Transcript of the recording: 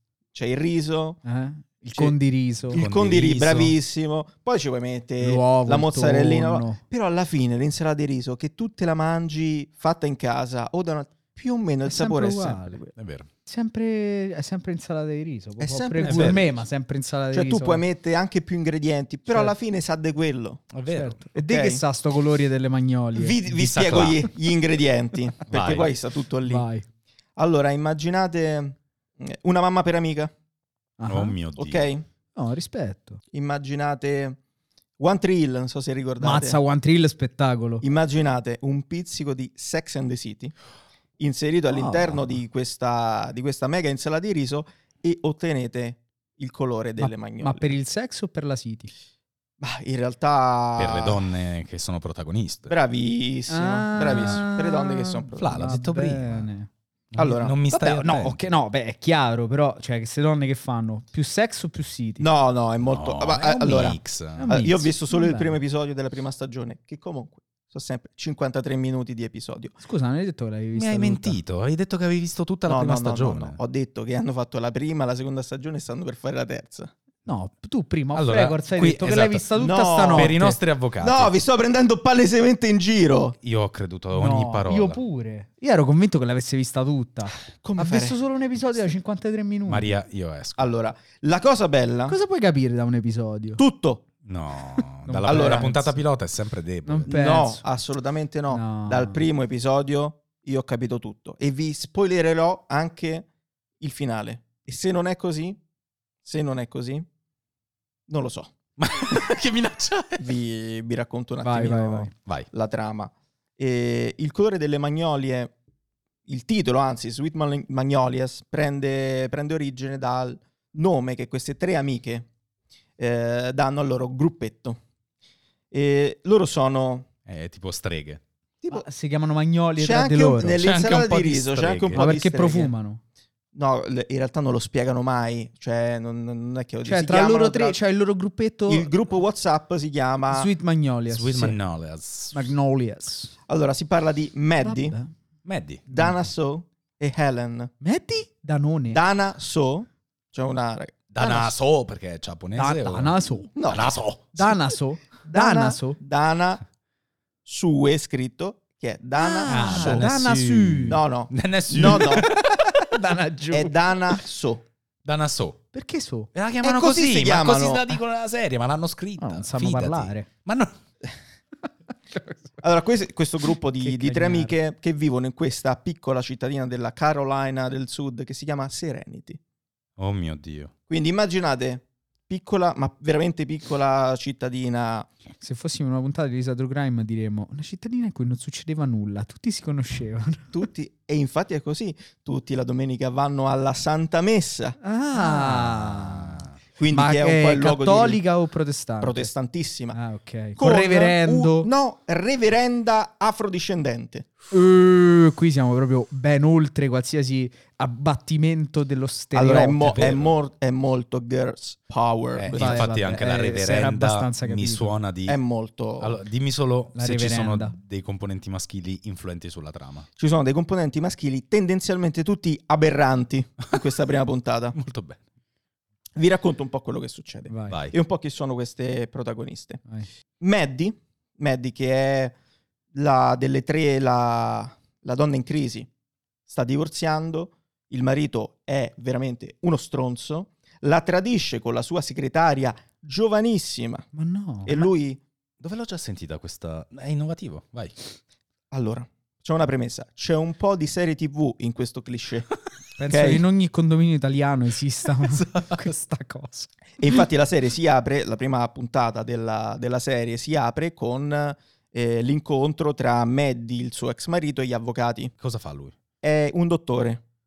C'è il riso, ah. Il Sì. condiriso. Cioè, il condiri, Condiriso. bravissimo, poi ci puoi mettere L'uovo, la il mozzarellina, tonno. Però alla fine l'insalata di riso, che tu te la mangi fatta in casa, o da una- più o meno È il sapore è sempre sempre uguale. quello. È vero. Sempre, è sempre insalata di riso. È sempre- sempre è gourmet, vero. ma sempre insalata Cioè di riso. tu puoi mettere anche più ingredienti, però Certo. alla fine sa di quello. È vero. Certo. E di Ok. che sa sto colori delle magnolie? Vi, vi di spiego sacla. gli, gli ingredienti, perché Vai. poi sta tutto lì. Vai. Allora, immaginate eh, una mamma per amica, Ah. Oh mio Dio. ok? No, rispetto. Immaginate One Trill, non so se ricordate. Mazza One Trill spettacolo. Immaginate un pizzico di Sex and the City inserito Ah. all'interno di, questa, di questa mega insalata di riso e ottenete il colore delle magnolie. Ma per il sesso o per la City? Bah, in realtà... Per le donne che sono protagoniste. Bravissimo, Ah. bravissimo. Per le donne che sono... Fla, l'ha Va detto prima. bene. Non mi- allora, non mi stai Vabbè, no, attento. ok, no, beh, è chiaro, però, cioè, queste donne che fanno? Più sesso o più City? No, no, è molto... No, eh, ma, eh, è un allora, mix. un eh, io ho mix. visto solo il Bene. primo episodio della prima stagione, che comunque sono sempre 53 minuti di episodio. Scusa, non hai detto che l'avevi Mi vista hai tutta? mentito, hai detto che avevi visto tutta la No, prima no, no, no, stagione. no. Ho detto che hanno fatto la prima, la seconda stagione e stanno per fare la terza. No, tu prima off Allora, record hai qui- detto che l'hai vista esatto. tutta No, stanotte. Per i nostri avvocati. No, vi sto prendendo palesemente in giro. Io ho creduto a No, ogni parola. Io pure. Io ero convinto che l'avessi vista tutta. Come Ha fare? visto solo un episodio da 53 minuti. Maria, io esco. Allora, la cosa bella, Cosa puoi capire da un episodio? tutto. No, Non dalla penso. la puntata pilota è sempre debole. Non penso. No, assolutamente no. No. Dal primo episodio io ho capito tutto e vi spoilererò anche il finale. E se non è così, se non è così, non lo so. che minaccia è? Vi, vi racconto un Vai, attimino vai, vai. Vai. la trama. E il colore delle magnolie, il titolo anzi, Sweet Mag- Magnolias, prende, prende origine dal nome che queste tre amiche eh, danno al loro gruppetto. E loro sono... È tipo streghe. Tipo, Ma si chiamano Magnoli c'è tra anche di loro. C'è anche nell'insalata un po' di di riso c'è streghe. anche un po' Ma di perché streghe. profumano? No, le- in realtà non lo spiegano mai, cioè non, non è che Cioè, si tra loro chiamano tre, c'è il loro gruppetto Ah. il gruppo WhatsApp si chiama Sweet Magnolias. Sweet Sì. Magnolias. Magnolias. Allora si parla di Maddie, Vabbè. Maddie. Dana So e Helen. Metti Danone. Dana So, cioè una rag- Danaso, perché è giapponese. Da- o- Danaso. No, Danaso. Eh, Danaso. Dana- Danaso. Dana Sue scritto che è Dana Ah, So. Dana- No, no. Danasu. No, no, Dana giù. è Dana So. Danaso. Perché so? E la chiamano E così si così, ma chiamano. così se la dicono nella serie, ma l'hanno scritta. Ah, non sanno fidati. parlare. Ma no. Allora, quest- questo gruppo Che di, di tre cagnara. amiche che vivono in questa piccola cittadina della Carolina del Sud che si chiama Serenity. Oh mio Dio. Quindi immaginate piccola, ma veramente piccola cittadina. Se fossimo in una puntata di Lisa True Crime diremmo una cittadina in cui non succedeva nulla, tutti si conoscevano. Tutti, e infatti è così, tutti la domenica vanno alla Santa Messa, Ah, quindi ma che è un po' il luogo di- cattolica o protestante? protestantissima. Ah, ok. Con, Con reverendo. un- no, reverenda afrodiscendente. Eh, qui siamo proprio ben oltre qualsiasi abbattimento dello stereotipo. Allora è, mo- vero. è mor- è molto girls power. Eh, questo. vai, infatti vabbè, anche la eh, si era reverenda abbastanza mi capito. suona di... è molto... Allora, dimmi solo La se ci reverenda. sono dei componenti maschili influenti sulla trama. Ci sono dei componenti maschili tendenzialmente tutti aberranti in questa prima puntata. Molto bene, Vi racconto un po' quello che succede Vai, vai. e un po' chi sono queste protagoniste. vai. Maddie, Maddie che è la delle tre la, la donna in crisi, sta divorziando, il marito è veramente uno stronzo, la tradisce con la sua segretaria giovanissima Ma no. e lui... Dove l'ho già sentita questa? È innovativo, vai. Allora, c'è una premessa, c'è un po' di serie tv in questo cliché. Penso ok. che in ogni condominio italiano esista una- Esatto. questa cosa. E infatti la serie si apre, la prima puntata della, della serie si apre con eh, l'incontro tra Maddie, il suo ex marito, e gli avvocati. Cosa fa lui? È un dottore,